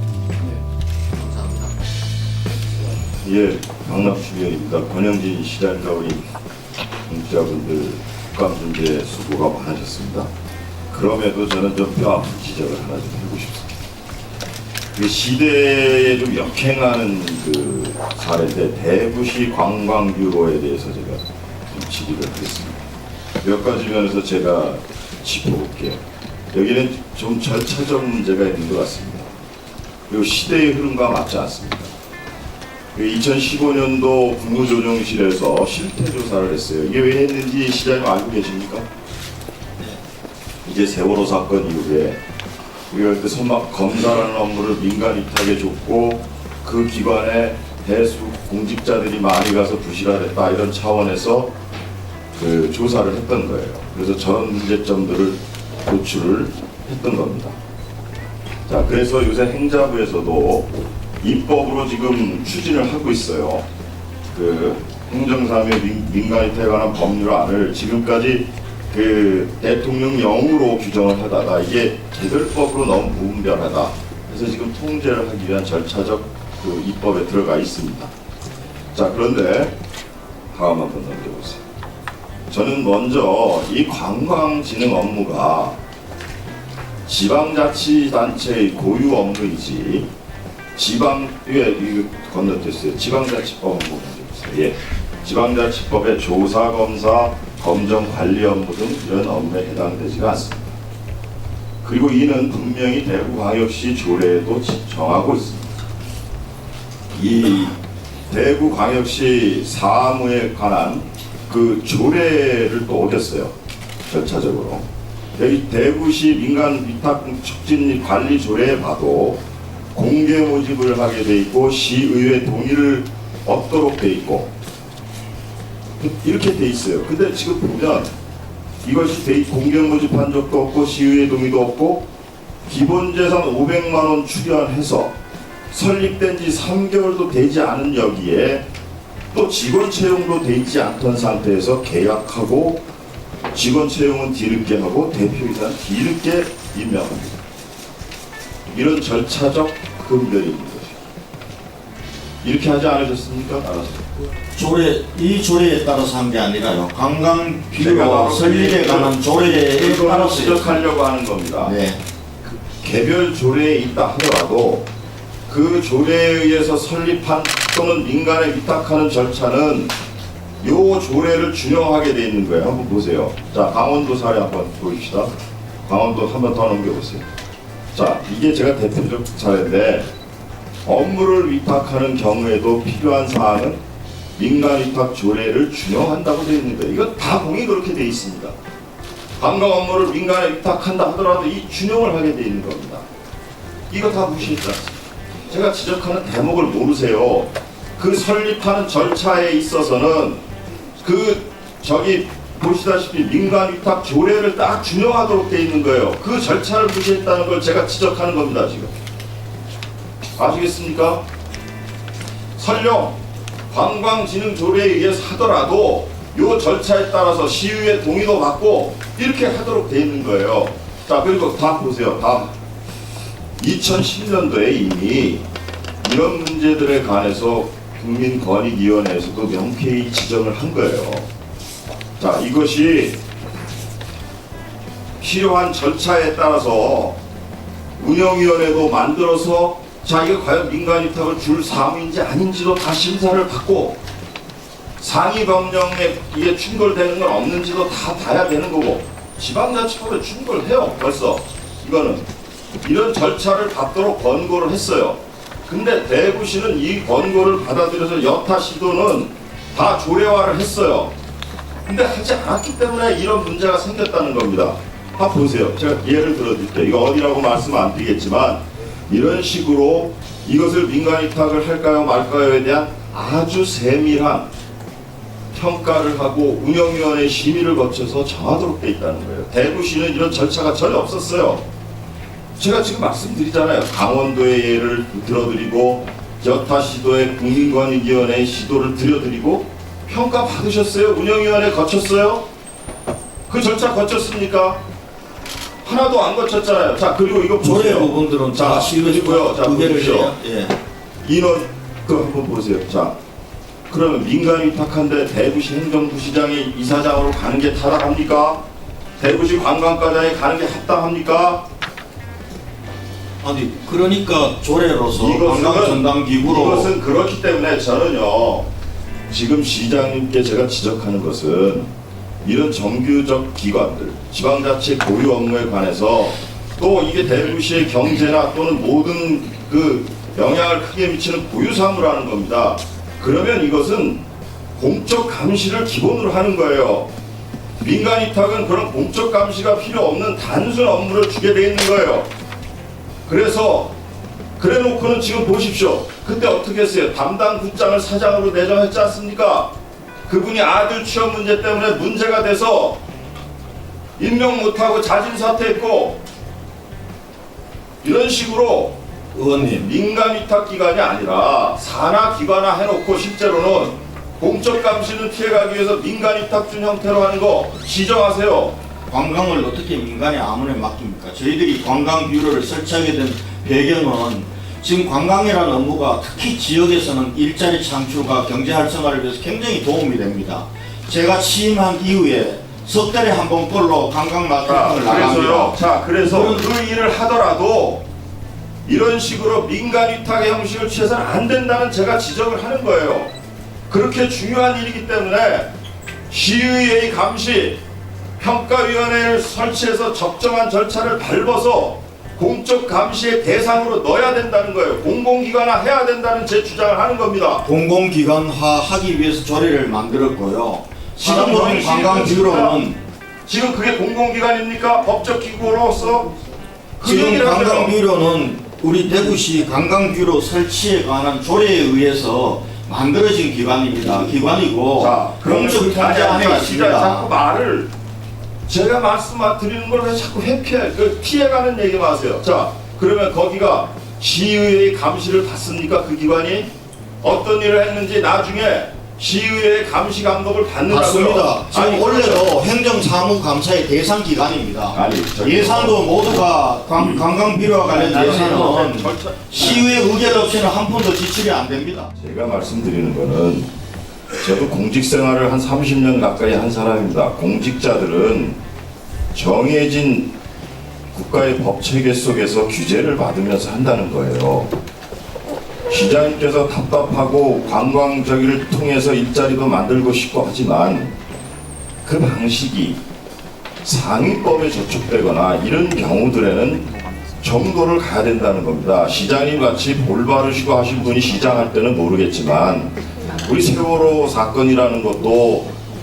예, 강남주변입니다. 권영진 시장과 우리 공자분들 국감준비에 수고가 많으셨습니다. 그럼에도 저는 좀 뼈아픈 지적을 하나 좀 해보고 싶습니다. 그 시대에 좀 역행하는 그 사례인데 대구시 관광뷰로에 대해서 제가 좀 질의를 하겠습니다. 몇 가지 면에서 제가 짚어볼게요. 여기는 좀 절차적 문제가 있는 것 같습니다. 그리고 시대의 흐름과 맞지 않습니다. 2015년도 국무조정실에서 실태 조사를 했어요. 이게 왜 했는지 시장님 알고 계십니까? 이제 세월호 사건 이후에 우리가 그때 선막 검사라는 업무를 민간 위탁에 줬고 그 기관에 대수 공직자들이 많이 가서 부실화됐다 이런 차원에서 그 조사를 했던 거예요. 그래서 저런 문제점들을 도출을 했던 겁니다. 자, 그래서 요새 행자부에서도 입법으로 지금 추진을 하고 있어요. 그 행정사무의 민- 민간이태에 관한 법률안을 지금까지 그 대통령령으로 규정을 하다가 이게 개별법으로 너무 무분별하다. 그래서 지금 통제를 하기 위한 절차적 그 입법에 들어가 있습니다. 자, 그런데 다음 한번 넘겨보세요. 저는 먼저 이 관광진흥 업무가 지방자치단체의 고유 업무이지 지방 예 이거 건너뛰었어요. 지방자치법 한번 보세요. 예, 지방자치법의 조사 검사 검정 관리 업무 등 이런 업무에 해당되지가 않습니다. 그리고 이는 분명히 대구광역시 조례에도 지- 정하고 있습니다. 이 대구광역시 사무에 관한 그 조례를 또 어겼어요. 절차적으로. 여기 대구시 민간 위탁 촉진 및 관리 조례에 봐도 공개 모집을 하게 돼 있고 시의회 동의를 얻도록 돼 있고 이렇게 돼 있어요. 근데 지금 보면 이것이 돼 있- 공개 모집한 적도 없고 시의회 동의도 없고 기본 재산 500만 원 출연해서 설립된 지 3개월도 되지 않은 여기에 또 직원 채용도 되지 않던 상태에서 계약하고 직원 채용은 뒤늦게 하고 대표이사는 뒤늦게 임명합니다. 이런 절차적 금별인 것이 이렇게 하지 않으셨습니까? 알아서. 조례 이 조례에 따라서 한 게 아니라요. 관광 제가 비료 바로 설립에 그- 관한 조례에 따라서 지적하려고 하는 겁니다. 네. 개별 조례에 있다 하더라도 그 조례에 의해서 설립한 또는 민간에 위탁하는 절차는 요 조례를 준용하게 돼 있는 거예요. 한번 보세요. 자, 강원도 사례 한번 보십시다. 강원도 한번 더 넘겨보세요. 자, 이게 제가 대표적 사례인데 업무를 위탁하는 경우에도 필요한 사항은 민간 위탁 조례를 준용한다고 되어 있는 거예요. 이건 다 공이 그렇게 되어 있습니다. 관광 업무를 민간에 위탁한다 하더라도 이 준용을 하게 돼 있는 겁니다. 이거 다 무시했지 않습니까? 제가 지적하는 대목을 모르세요. 그 설립하는 절차에 있어서는 그 저기 보시다시피 민간 위탁 조례를 딱 준용하도록 돼 있는 거예요. 그 절차를 무시했다는 걸 제가 지적하는 겁니다, 지금. 아시겠습니까? 설령 관광진흥 조례에 의해서 하더라도 요 절차에 따라서 시의회 동의도 받고 이렇게 하도록 돼 있는 거예요. 자 그리고 다음 보세요. 다음 2010년도에 이미 이런 문제들에 관해서 국민권익위원회에서도 명쾌히 지적을 한 거예요. 자 이것이 필요한 절차에 따라서 운영위원회도 만들어서 자 이게 과연 민간 위탁을 줄 사무인지 아닌지도 다 심사를 받고 상위 법령에 이게 충돌되는 건 없는지도 다 봐야 되는 거고 지방자치법에 충돌해요 벌써. 이거는 이런 절차를 받도록 권고를 했어요. 근데 대구시는 이 권고를 받아들여서 여타 시도는 다 조례화를 했어요 근데 하지 않았기 때문에 이런 문제가 생겼다는 겁니다 한번 보세요 제가 예를 들어 드릴게요 이거 어디라고 말씀 안 드리겠지만 이런 식으로 이것을 민간 위탁을 할까요 말까요에 대한 아주 세밀한 평가를 하고 운영위원회 심의를 거쳐서 정하도록 돼 있다는 거예요. 대구시는 이런 절차가 전혀 없었어요. 제가 지금 말씀드리잖아요. 강원도의 예를 들어드리고 여타 시도의 국민권익위원회의 시도를 들려드리고 평가 받으셨어요? 운영위원회 거쳤어요? 그 절차 거쳤습니까? 하나도 안 거쳤잖아요. 자 그리고 이거 보세요. 부분들은 자, 그리고요. 자, 보십시오. 예. 인원 그거 한번 보세요. 자, 그러면 민간 위탁한데 대구시 행정부시장이 이사장으로 가는 게 타당합니까? 대구시 관광과장이 가는 게 합당합니까? 아니 그러니까 조례로서 관광 전담 기구로 이것은 그렇기 때문에 저는요 지금 시장님께 제가 지적하는 것은 이런 정규적 기관들 지방자치 고유 업무에 관해서 또 이게 대구시의 경제나 또는 모든 그 영향을 크게 미치는 고유 사무라는 겁니다. 그러면 이것은 공적 감시를 기본으로 하는 거예요. 민간 위탁은 그런 공적 감시가 필요 없는 단순 업무를 주게 돼 있는 거예요. 그래서 그래 놓고는 지금 보십시오. 그때 어떻게 했어요? 담당 국장을 사장으로 내정했지 않습니까? 그분이 아들 취업 문제 때문에 문제가 돼서 임명 못하고 자진 사퇴했고 이런 식으로 의원님 민간 위탁 기관이 아니라 산하 기관화 해놓고 실제로는 공적 감시는 피해가기 위해서 민간 위탁준 형태로 하는 거 지정하세요. 관광을 어떻게 민간에 아무나 맡깁니까? 저희들이 관광 뷰로를 설치하게 된 배경은 지금 관광이라는 업무가 특히 지역에서는 일자리 창출과 경제 활성화를 위해서 굉장히 도움이 됩니다. 제가 취임한 이후에 석 달에 한 번꼴로 관광 자, 마케팅을. 나갑니다. 자, 그래서 그 일을 하더라도 이런 식으로 민간 위탁의 형식을 취해서는 안 된다는 제가 지적을 하는 거예요. 그렇게 중요한 일이기 때문에 시의회의 감시 평가위원회를 설치해서 적정한 절차를 밟아서 공적 감시의 대상으로 넣어야 된다는 거예요. 공공기관화 해야 된다는 제 주장을 하는 겁니다. 공공기관화 하기 위해서 조례를 만들었고요. 지금 아, 모든 정신이 관광 뷰로는 지금 그게 공공기관입니까? 법적 기구로서 그 지금. 관광뷰로는 우리 대구시 관광뷰로 설치에 관한 조례에 의해서 만들어진 기관입니다. 기관이고 자, 공적 그 통제 안에 진짜 자꾸 있습니다. 말을 제가 말씀 드리는 걸 왜 자꾸 회피해? 그 피해가는 얘기 마세요. 자, 그러면 거기가 시의회의 감시를 받습니까? 그 기관이 어떤 일을 했는지 나중에 시의회의 감시 감독을 받는다고요? 맞습니다. 지금 아니, 그렇죠. 원래도 행정사무감사의 대상 기관입니다. 아니, 저기- 예산도 모두가 관, 관광 비료와 관련 예산은 시의회 의결 없이는 한 푼도 지출이 안 됩니다. 제가 말씀드리는 거는 저도 공직 생활을 한 30년 가까이 한 사람입니다. 공직자들은 정해진 국가의 법 체계 속에서 규제를 받으면서 한다는 거예요. 시장님께서 답답하고 관광저기를 통해서 일자리도 만들고 싶고 하지만 그 방식이 상위법에 저촉되거나 이런 경우들에는 정도를 가야 된다는 겁니다. 시장님 같이 볼바르시고 하신 분이 시장할 때는 모르겠지만 우리 세월호 사건이라는 것도